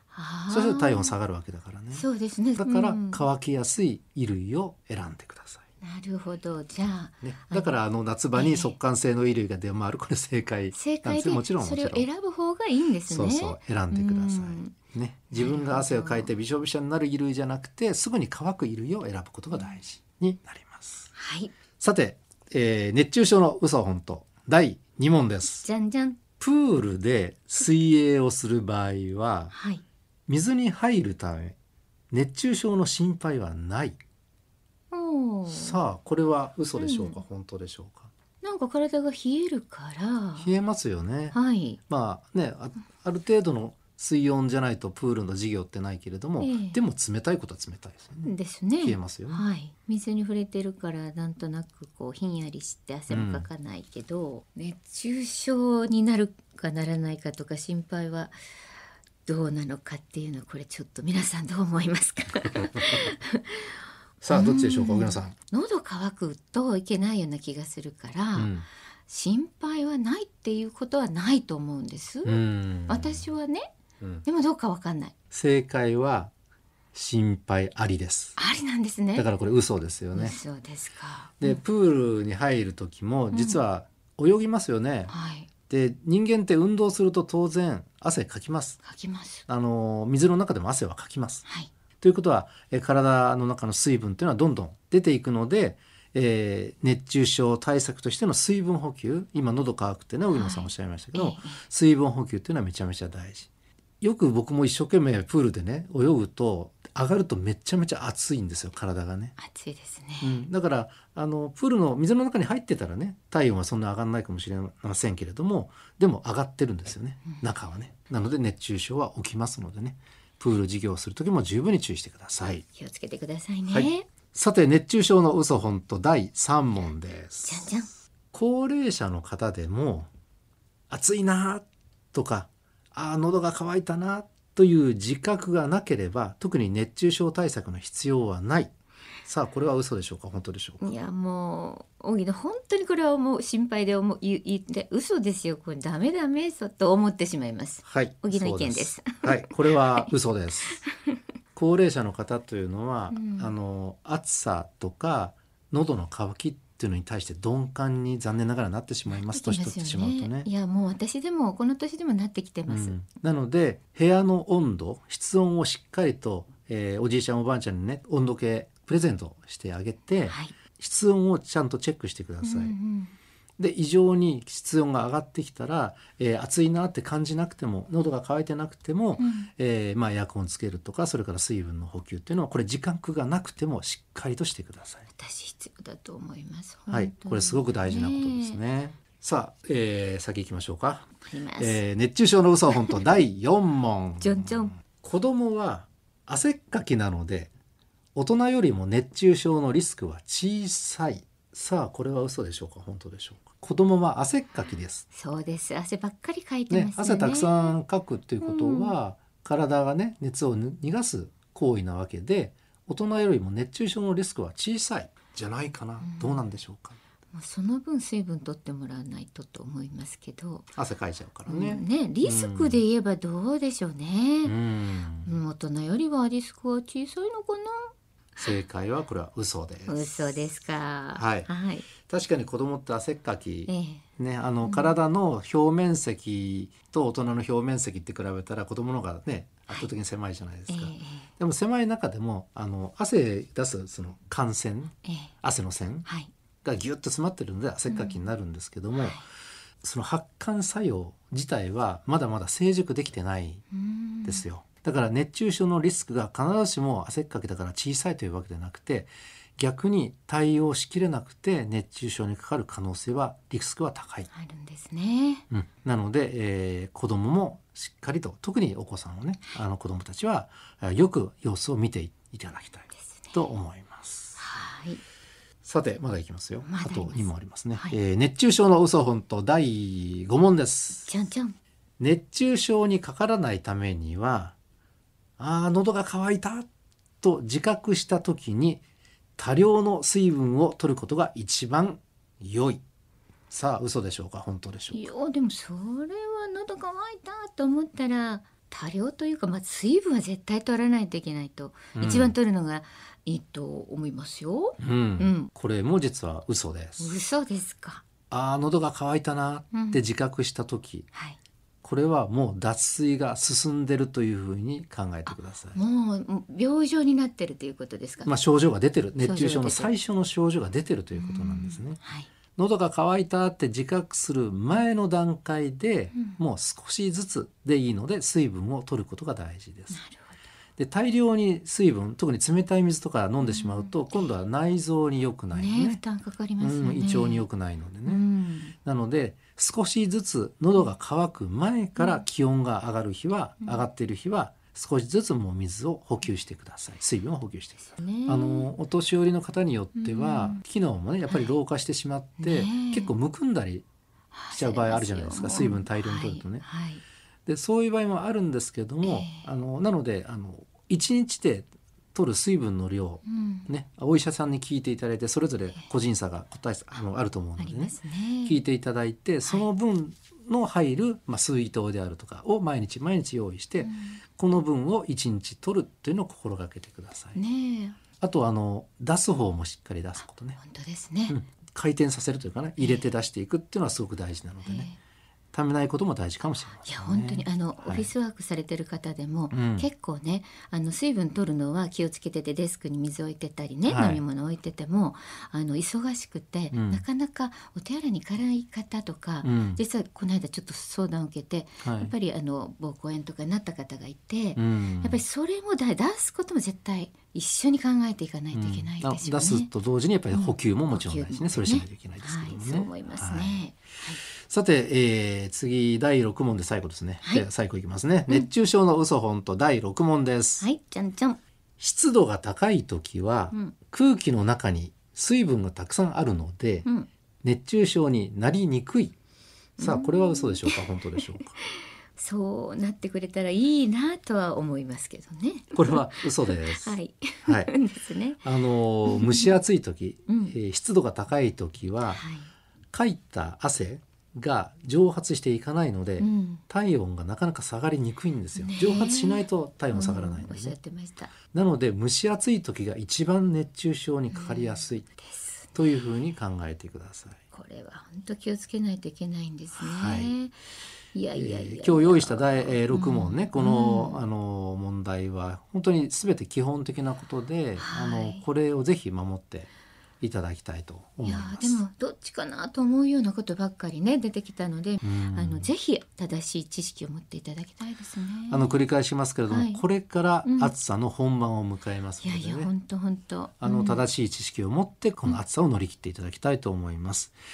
あーそして体温下がるわけだからねそうですね。だからうん乾きやすい衣類を選んでくださいなるほどじゃあね、だからあの夏場えにえ速乾性の衣類が出回るこれ正解正なんで解すでよもちろんもそちれろをん選ぶ方がいいんですねそうそう選んでくださうんい、ね、自分が汗をかいてびしょびしょになる衣類じゃなくてすぐに乾く衣類を選ぶことが大事になりますはいさて、えー熱中症の嘘本当第2問ですじゃんじゃんプールで水泳をする場合ははい水に入るため熱中症の心配はないおーさあこれは嘘でしょうか、本当でしょうかなんか体が冷えるから冷えますよね、はいまあねあある程度の水温じゃないとプールの授業ってないけれども、ええでも冷たいことは冷たいですよね。ですね冷えますよねはい水に触れてるからなんとなくこうひんやりして汗もかかないけど、熱中症になるかならないかとか心配はどうなのかっていうのはこれちょっと皆さんどう思います かさあどっちでしょうか小倉さん。喉乾くといけないような気がするから、うん心配はないっていうことはないと思うんです、うん私はねうんでもどうかわかんない正解は心配ありです。ありなんですねだからこれ嘘ですよね。そうですかでプールに入る時も実は泳ぎますよね。はいで人間って運動すると当然汗かきます。書きますあの水の中でも汗はかきます。はいということは、えー体の中の水分というのはどんどん出ていくので、えー熱中症対策としての水分補給今喉乾くってね荻野さんおっしゃいましたけど、ええ水分補給っていうのはめちゃめちゃ大事よく僕も一生懸命プールでね泳ぐと上がるとめちゃめちゃ暑いんですよ体がね、暑いですね、うんだからあのプールの水の中に入ってたらね体温はそんな上がらないかもしれませんけれどもでも上がってるんですよね中はねなので熱中症は起きますのでねプール授業をする時も十分に注意してください気をつけてくださいね、はいさて熱中症の嘘本当第3問でじゃんすじゃん高齢者の方でも暑いなとかあー喉が渇いたなという自覚がなければ特に熱中症対策の必要はないさあこれは嘘でしょうか本当でしょうかいやもう荻野本当にこれはもう心配で思う言う言って嘘ですよこれダメダメそうと思ってしまいますはい小木の意見そうですはいこれは嘘です高齢者の方というのは、うんあの暑さとか喉の渇きっていうのに対して鈍感に残念ながらなってしまいます年取ってしまうとねいやもう私でもこの年でもなってきてます、うんなので部屋の温度室温をしっかりと、えーおじいちゃんおばあちゃんにね温度計プレゼントしてあげて、はい、室温をちゃんとチェックしてください。うんうんで異常に室温が上がってきたら、えー暑いなって感じなくても喉が渇いてなくても、えーまあ、エアコンつけるとかそれから水分の補給っていうのはこれ時間区がなくてもしっかりとしてください。私必要だと思いますはい本、当にこれすごく大事なことですねね。さあ、えー先行きましょうか。あります、えー熱中症の嘘は本当第4問じょんじょん子供は汗っかきなので大人よりも熱中症のリスクは小さいさあこれは嘘でしょうか本当でしょうか子供は汗っかきですそうです汗ばっかりかいてますよねね汗たくんさんかくっていうことは、体がね熱をぬ逃がす行為なわけで大人よりも熱中症のリスクは小さいじゃないかな、どうなんでしょうかもうその分水分取ってもらわないとと思いますけど汗かいちゃうからねね、ねリスクで言えばどうでしょうね、うんうん大人よりはリスクは小さいのか正解はこれは嘘ですな嘘ですかはいはい、確かに子供って汗っかきええね、あの体の表面積と大人の表面積って比べたら子供の方がね圧倒的に狭いじゃないですええか、でも狭い中でもあの汗出すその汗腺ええ汗の線はいがギュッと詰まってるので汗っかきになるんですけども、はいその発汗作用自体はまだまだ成熟できてないんうーんですよ、だから熱中症のリスクが必ずしも汗っかきだから小さいというわけでなくて逆に対応しきれなくて熱中症にかかる可能性はリスクは高い。あるんですねうん、なので、えー子供もしっかりと特にお子さんをねあの子供たちはえーよく様子を見ていただきたいと思います。はいさてまだいきますよ。まだあありますと2問ありますね。はいえー熱中症の嘘本と第5問です。ちゃんちゃん熱中症にかからないためにはあー喉が渇いたと自覚した時に多量の水分を取ることが一番良い。さあ嘘でしょうか本当でしょうかいやでもそれは喉乾いたと思ったら多量というか、まあ、水分は絶対取らないといけないと、うん一番取るのがいいと思いますよ。うんうんこれも実は嘘です。嘘ですか。ああ喉が渇いたなって自覚した時、はい。これはもう脱水が進んでるというふうに考えてください。もう病状になってるということですか。まあ、症状が出てる出てる熱中症の最初の症状が出てるということなんですね。はい。喉が渇いたって自覚する前の段階で、もう少しずつでいいので水分を取ることが大事です。で大量に水分特に冷たい水とか飲んでしまうと、今度は内臓に良くないのね負ね担かかりうますよね。ん、胃腸に良くないのでね、うん。なので少しずつ喉が渇く前から気温が上がる日は、上がっている日は少しずつもう水を補給してください水分を補給してください。ねあのお年寄りの方によっては、機能もねやっぱり老化してしまって、はいねえ結構むくんだりしちゃう場合あるじゃないですかあ水分大量に取るとねはいはいでそういう場合もあるんですけども、ええあのなのであの1日で取る水分の量、うんね、お医者さんに聞いていただいてそれぞれ個人差が答えあのあると思うのあでりねますね。聞いていただいてその分の入る、まあ、水筒であるとかを毎日毎日用意して、この分を1日取るっていうのを心がけてください。ねえあとあの出す方もしっかり出すことね、本当ですね。うん、回転させるというかね入れて出していくっていうのはすごく大事なのでね、ためないことも大事かもしれまいせん、やね、本当にあの、いオフィスワークされてる方でも、うん結構ねあの水分取るのは気をつけててデスクに水置いてたりね、はい飲み物置いててもあの忙しくて、うんなかなかお手洗いに行かない方とか、うん実はこの間ちょっと相談を受けて、はいやっぱりあの膀胱炎とかになった方がいて、うやんっぱりそれもだ出すことも絶対一緒に考えていかないといけないでうんしょあうね。出すと同時にやっぱり補給ももちろん呼吸大事ね、それしないといけないですけどもね、はい、そう思いますね。はいさて、えー次第6問で最後ですね、はいで最後いきますね、熱中症の嘘本と第6問です、はい、じゃんじゃん。湿度が高い時は、ん空気の中に水分がたくさんあるので、うん熱中症になりにくいさあこれは嘘でしょうか本当でしょうかそうなってくれたらいいなとは思いますけどね。これ は嘘です はい。はいですね。あの ー蒸し暑い時、うんえー湿度が高い時ははい。かいた汗が蒸発していかないので、うん。体温がなかなか下がりにくいんですよねえ蒸発しないと体温下がらないんうんおですっしゃっね、てました。なので蒸し暑い時が一番熱中症にかかりやすいです。というふうに考えてくださいこれは本当気をつけないといけないんですね。、はいやいやいやえー今日用意した第、えー6問ね、この,、うあの問題は本当に全て基本的なことで、あはいのこれをぜひ守っていただきたいと思いいやま。ですもどっちかなと思うようなことばっかりね出てきたので、んあのぜひ正しい知識を持っていただきたいですね。あの繰り返しますけれども、はいこれから暑さの本番を迎えますいのやでいやね、本当本当。あの正しい知識を持ってこの暑さを乗り切っていただきたいと思います。